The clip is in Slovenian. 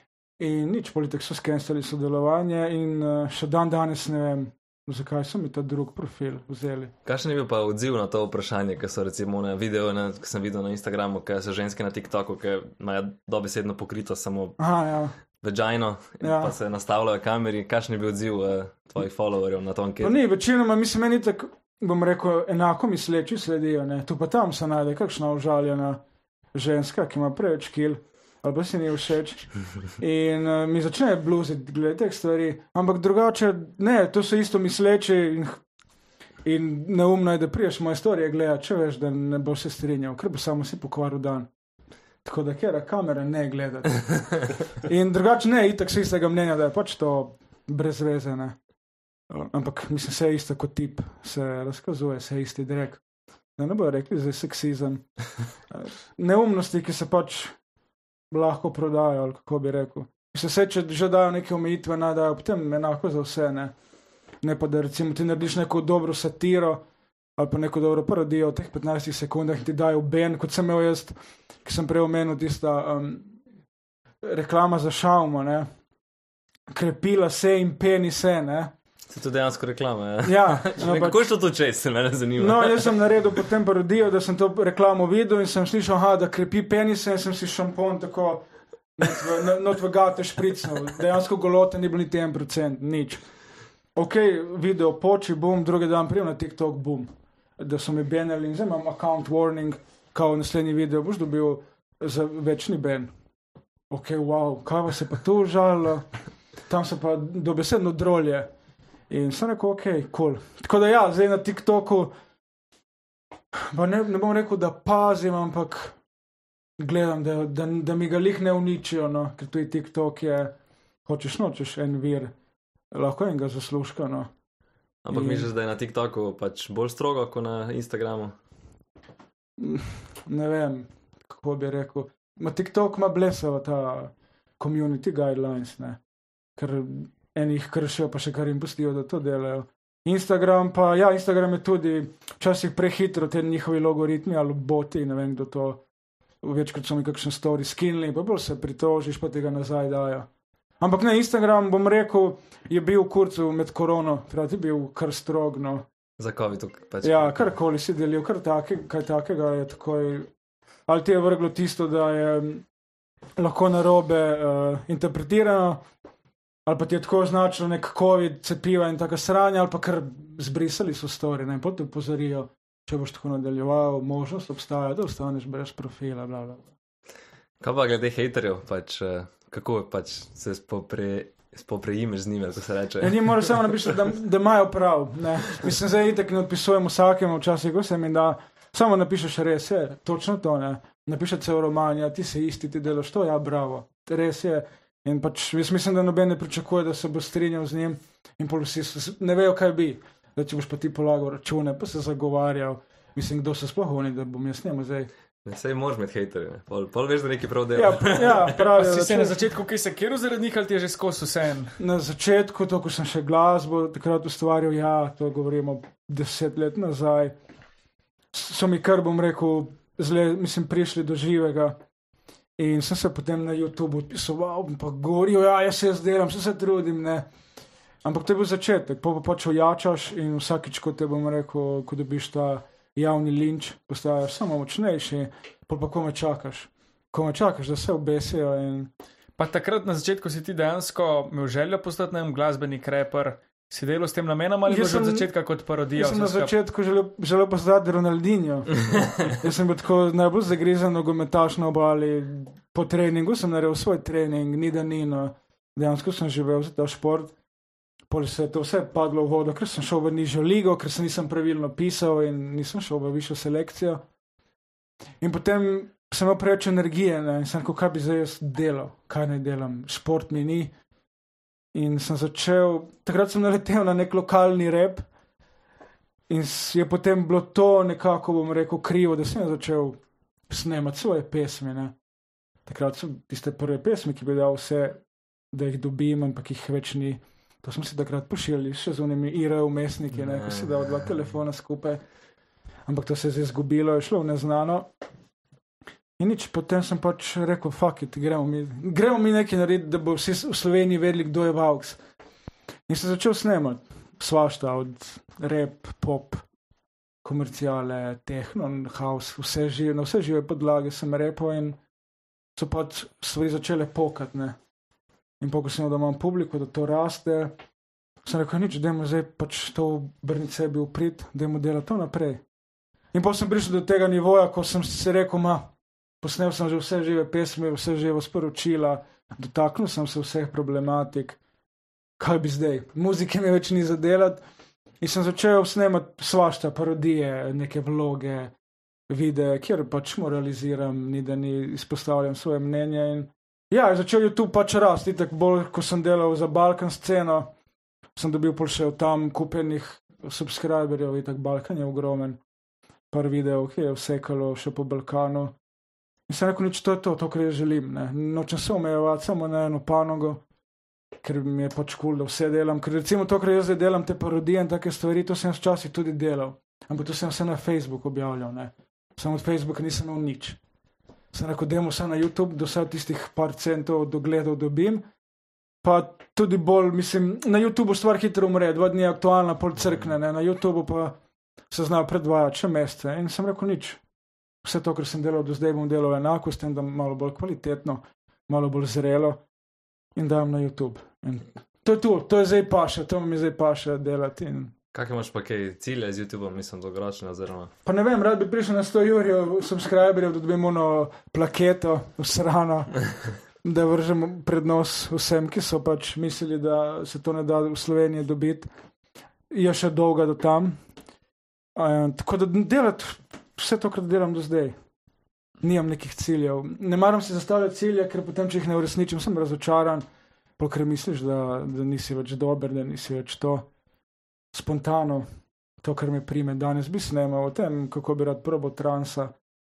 In nič, politik so skenirali sodelovanje, in uh, še dan danes ne vem, zakaj so mi ta drug profil vzeli. Kakšen je bil pa odziv na to vprašanje, ki so recimo na videu, na, ki sem videl na Instagramu, ki so ženske na TikToku, ki imajo dobesedno pokrito samo Aha, ja. vagino in Ja. pa se nastavljajo kameri. Kakšen je bil odziv uh, tvojih followerjev na to No, anketo? ni, večinoma mislim, meni tako, bom rekel, enako misleči sledijo, ne. tu pa tam se najde kakšna užaljena ženska, ki ima preveč kil. Ali pa si ni všeč. In uh, mi začne bluziti glede teh stvari, ampak drugače, ne, to so isto misleči. In, In neumno je, da priješ moje storije gledati, če veš, da ne boš se strinjal, ker bo samo si pokvaril dan. Tako da, ker kamera ne gledati. In drugače ne, itak si istega mnenja, da je pač to brez veze. Ne. Ampak mislim, se je isto kot tip, se razkazuje, se je isti drek. Da ne bojo rekli, da je seksizem. Neumnosti, ki se pač lahko prodajo, ali kako bi rekel. Mislim, se, če že dajo neke omejitve, naj dajo potem enako za vse. Ne, ne pa da recimo ti narediš neko dobro satiro ali pa neko dobro parodijo v teh 15 sekundah in ti dajo ben, kot sem imel jaz, ki sem prej omenil tista um, reklama za šaumo, ne. Krepila se in penise, ne. Se to dejansko reklama. Ja. Ja, no, Kako je šlo to čez, se me zanima. No, jaz sem naredil potem parodijo, da sem to reklamo videl in sem slišal, aha, da krepi penise in sem si šampon tako not v, v gate špricnil. Dejansko golote ni bilo niti en procent, nič. Ok, video poči, bum, drugi dan prijem na TikTok, bum. Da so mi benali in zdaj imam account warning, kao naslednji video boš dobil za večni ben. Ok, wow, kaj vas je pa tu užalo, tam so pa dobesedno drolje. In sem rekel, ok, kul. Cool. Tako da ja, zdaj na TikToku, ne, ne bom rekel, da pazim, ampak gledam, da, da, da mi ga lih ne uničijo, no, ker tudi TikTok je, hočeš nočeš en vir, lahko enega zaslužka. No. Ampak In- misliš, da je na TikToku pač bolj strogo kot na Instagramu? Ne vem, kako bi rekel. Ma TikTok ima blesavo ta community guidelines, ne. ker enih kršijo, pa še kar jim pustijo, da to delajo. Instagram pa, ja, Instagram je tudi včasih prehitro, te njihovi logaritmi ali boti, ne vem kdo to. Večkrat so mi kakšen story skinili, pa bolj se pritožiš, pa tega nazaj dajo. Ampak ne, Instagram, bom rekel, je bil v kurcu med korono, hkrati bil kar strogno. Za COVID. Pač. Ja, karkoli si delil, kar take, kaj takega je takoj. Ali ti je vrglo tisto, da je mm, lahko narobe uh, interpretirano, ali pa ti je tako označilo nek COVID, cepiva in tako sranje, ali pa kar zbrisali so stori, ne, potem upozorijo, če boš tako nadaljeval, možnost obstaja, da ostaneš brez profila, bla, bla. Kaj pa glede haterjev, pač, eh, kako pač se spopre, spoprijemeš z njimi, kako se reče? Ja, njim moraš samo napisati, da, da imajo prav. Ne. Mislim, zdaj itek ne odpisujem vsakemu, včasih ko se mi da, samo napišeš res, je, točno to, ne. Napišeš cel roman, ja, ti si isti, ti delaš to, ja, bravo, res je. In pač jaz mislim, da noben ne pričakuje, da se bo strinjal z njim in pol vsi ne vejo, kaj bi. Da če boš pa ti polagal račune, pa se zagovarjal. Mislim, kdo se sploh oni, da bom jaz njemu zdaj. Vse moraš imeti haterje, ne? pol, pol veš, da neki prav Ja, delajo. ja Pa pravijo. si se na začetku, ki se kjer zaradi njih ali ti je že skozi vse en? Na začetku, to, ko sem še glasbo takrat ustvarjal, ja, to govorimo deset let nazaj, so mi kar, bom rekel, zle, mislim, prišli do živega. In sem se potem na YouTubu odpisoval, pa govoril, ja, jaz se jaz delam, se, se trudim, ne. Ampak to je bil začetek, pa pa pač ojačaš in vsakič, ko te bom rekel, ko dobiš ta javni linč, postaješ samo močnejši, pa pa kome čakaš. Kome čakaš, da se obesijo in Pa takrat na začetku si ti dejansko imel željo postati ne vem, glasbenik, reper. Si delal s tem namenom ali Jaz že od sem- začetka kot parodijo? Jaz sem na začetku želel, želel postati Ronaldinho. Jaz sem bil tako najbolj zagrizen nogometaš na obali. Po treningu sem naredil svoj trening, ni da ni, no. dejansko sem živel za ta šport. Pol se je to vse padlo v vodo, ker sem šel v nižjo ligo, ker se nisem pravilno pisal in nisem šel v višjo selekcijo. In potem sem imel preveč energije ne? in sem rekel, kaj bi zdaj jaz delal, kaj naj delam, šport mi ni. In sem začel, takrat sem naletel na nek lokalni rep, in je potem bilo to nekako, bom rekel, krivo, da sem začel snemati svoje pesmi. Ne. Takrat so tiste prve pesmi, ki bi dal vse, da jih dobim, ampak jih več ni. To smo si takrat pošiljali, še z unimi IRA umestniki, ne, ko si dal dva telefona skupaj. Ampak to se je zdaj izgubilo, je šlo v neznano. In nič, potem sem pač rekel, fuck it, gremo mi, gremo mi nekaj narediti, da bo vsi v Sloveniji vedeli, kdo je Vauks. In sem začel snemati svašta od rep, pop, komercijale, tehno, house, vse žive, na vse žive podlage sem repel in so pač stvari začele pokati. ne. In pa, ko sem videl, da imam publiko, da to raste, sem rekel, nič, da je zdaj pač to obrniti sebi v prid, da je delati to naprej. In pa sem prišel do tega nivoja, ko sem si rekel, ma, posnel sem že vse žive pesmi, vse živo sporočila, dotaknil sem se vseh problematik, kaj bi zdaj, muzike mi več ni za delati. In sem začel snemati svašta parodije, neke vloge, videe, kjer pač moraliziram, ni da ni izpostavljam svoje mnenje. In ja, je začel YouTube pač rasti, tako bolj, ko sem delal za Balkan sceno, sem dobil pol še tam kupenih subscriberjev, in tako Balkan je ogromen. Par videov, ki je vsekalo še po Balkanu. In sem rekel, to je to, to, kar jaz želim. Ne. Nočem se omejevati samo na eno panogo, ker mi je pač kul, cool, da vse delam. Ker recimo to, kar jaz zdaj delam, te parodije in take stvari, to sem včasih tudi delal. Ampak to sem vse na Facebooku objavljal. Ne. Samo od Facebooka nisem imel nič. Sem rekel, da vse na YouTube, do vsaj tistih par centov dogledov dobim. Pa tudi bolj, mislim, na YouTubu stvar hitro umre, dva dni je aktualna, pol crkne, ne. na YouTubu pa se zna predvajati še mesece. In sem rekel, nič. Vse to, kar sem delal do zdaj, bom delal enako, s tem, da malo bolj kvalitetno, malo bolj zrelo in dam na YouTube. In to je to, to je zdaj paše, to mi zdaj paše delati. In Kaj imaš pa kaj cilje z YouTubeom, mislim, dolgoročno oziroma. Pa ne vem, rad bi prišel na 100 jurjev, subscriberjev, da dobimo ono plaketo, usrano, da vržemo pred nos vsem, ki so pač mislili, da se to ne da v Sloveniji dobiti. Je še dolga do tam. Uh, tako da delati vse to, kar delam do zdaj. Nimam nekih ciljev. Ne maram si zastavljati cilje, ker potem, če jih ne uresničim, sem razočaran, ker misliš, da, da nisi več dober, da nisi več to spontano, to, kar me prime. Danes bi snemal o tem, kako bi rad probo transa.